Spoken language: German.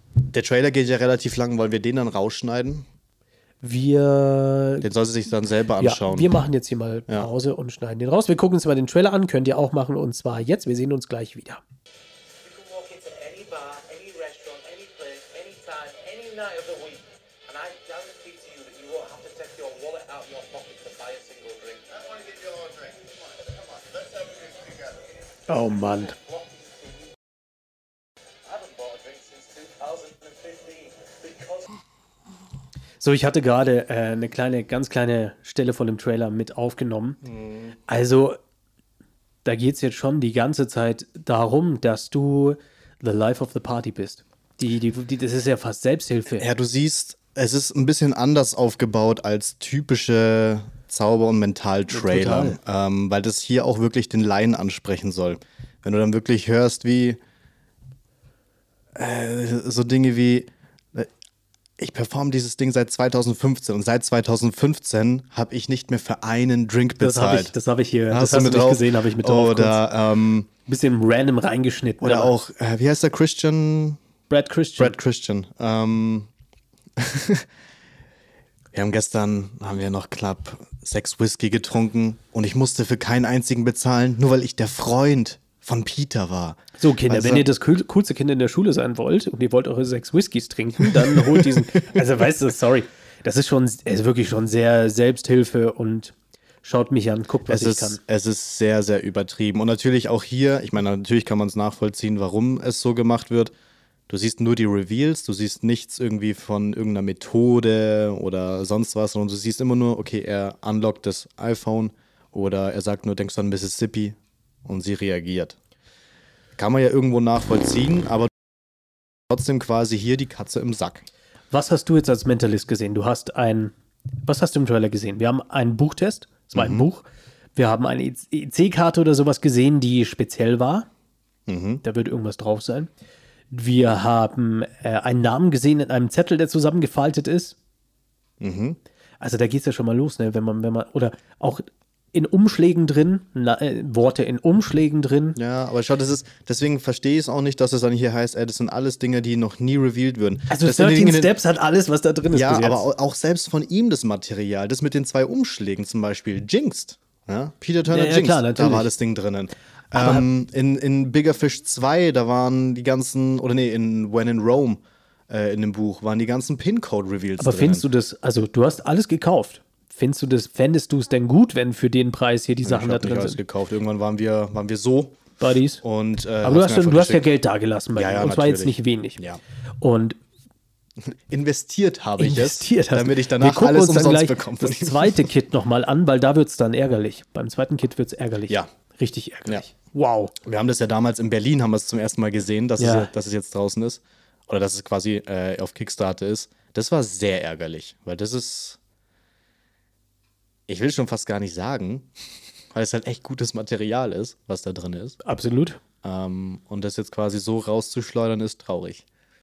Der Trailer geht ja relativ lang, wollen wir den dann rausschneiden? Wir, Den soll sie sich dann selber anschauen. ja, wir machen jetzt hier mal Ja. Pause und schneiden den raus. Wir gucken uns mal den Trailer an, könnt ihr auch machen und zwar jetzt. Wir sehen uns gleich wieder. You can walk into any bar, any restaurant, any place, any time, any night of the week, and I guarantee to you that you won't have to take your wallet out of your pocket to buy a single drink. I want to get you all a drink. Come on, come on. Let's have a drink together. Oh Mann. I haven't bought a drink since 2015 because. So, ich hatte gerade äh, eine kleine, ganz kleine Stelle von dem Trailer mit aufgenommen. Mhm. Also, da geht es jetzt schon die ganze Zeit darum, dass du the life of the party bist. Die, die, die, das ist ja fast Selbsthilfe. Ja, du siehst, es ist ein bisschen anders aufgebaut als typische Zauber- und Mental-Trailer, ähm, weil das hier auch wirklich den Laien ansprechen soll. Wenn du dann wirklich hörst, wie äh, so Dinge wie, äh, ich performe dieses Ding seit 2015 und seit 2015 habe ich nicht mehr für einen Drink das habe ich, bezahlt. das hab ich hier, das Hast hast du mit nicht drauf? gesehen, habe ich mit drauf. kurz. Oder, ähm, bisschen random reingeschnitten. oder aber auch, äh, wie heißt der Christian? Brad Christian. Brad Christian. Ähm, wir haben gestern haben wir noch knapp sechs Whisky getrunken und ich musste für keinen einzigen bezahlen, nur weil ich der Freund von Peter war. Also So, Kinder, Weißt wenn du? ihr das cool- coolste Kind in der Schule sein wollt und ihr wollt eure sechs Whiskys trinken, dann holt diesen. Also, weißt du, sorry. Das ist schon, also wirklich schon sehr Selbsthilfe und schaut mich an, guckt, was es ich ist, kann. Es ist sehr, sehr übertrieben. Und natürlich auch hier, ich meine, natürlich kann man es nachvollziehen, warum es so gemacht wird. Du siehst nur die Reveals, du siehst nichts irgendwie von irgendeiner Methode oder sonst was, sondern du siehst immer nur, okay, er unlockt das iPhone oder er sagt nur, denkst du an Mississippi und sie reagiert. Kann man ja irgendwo nachvollziehen, aber trotzdem quasi hier die Katze im Sack. Was hast du jetzt als Mentalist gesehen? Du hast ein. Was hast du im Trailer gesehen? Wir haben einen Buchtest, es Mhm. war ein Buch. Wir haben eine EC-Karte oder sowas gesehen, die speziell war. Mhm. Da wird irgendwas drauf sein. Wir haben äh, einen Namen gesehen in einem Zettel, der zusammengefaltet ist. Mhm. Also da geht es ja schon mal los, ne? Wenn man, wenn man, oder auch in Umschlägen drin, na, äh, Worte in Umschlägen drin. Ja, aber schau, das ist, deswegen verstehe ich es auch nicht, dass es dann hier heißt, ey, das sind alles Dinge, die noch nie revealed würden. Also das sind die 13 Dinge, Steps hat alles, was da drin ist. Ja, bis jetzt. aber au- auch selbst von ihm das Material, das mit den zwei Umschlägen zum Beispiel, Jinxed. Ja? Peter Turner Ja, ja, Jinxed, klar, da natürlich. war das Ding drinnen. Ähm, in, in Bigger Fish 2, da waren die ganzen, oder nee, in When in Rome, äh, in dem Buch, waren die ganzen Pincode-Reveals Aber findest du das, also du hast alles gekauft. Findest du das, fändest du es denn gut, wenn für den Preis hier die Sachen ich da hab nicht drin alles sind? gekauft. Irgendwann waren wir, waren wir so. Buddies. Und, äh, Aber du hab's hast, mir dann, du einfach hast ja geschickt. Geld dagelassen bei Ja, mir. ja, und zwar jetzt natürlich. nicht wenig. Ja. Und Investiert habe ich es, investiert hast. damit ich Wir danach gucken uns alles dann umsonst gleich bekomme. von Das ihm. zweite Kit nochmal an, weil da wird es dann ärgerlich. Beim zweiten Kit wird es ärgerlich. Ja. Richtig ärgerlich. Ja. Wow. Wir haben das ja damals in Berlin, haben wir es zum ersten Mal gesehen, dass, Ja. es, dass es jetzt draußen ist. Oder dass es quasi äh, auf Kickstarter ist. Das war sehr ärgerlich, weil das ist. Ich will schon fast gar nicht sagen, weil es halt echt gutes Material ist, was da drin ist. Absolut. Ähm, und das jetzt quasi so rauszuschleudern, ist traurig.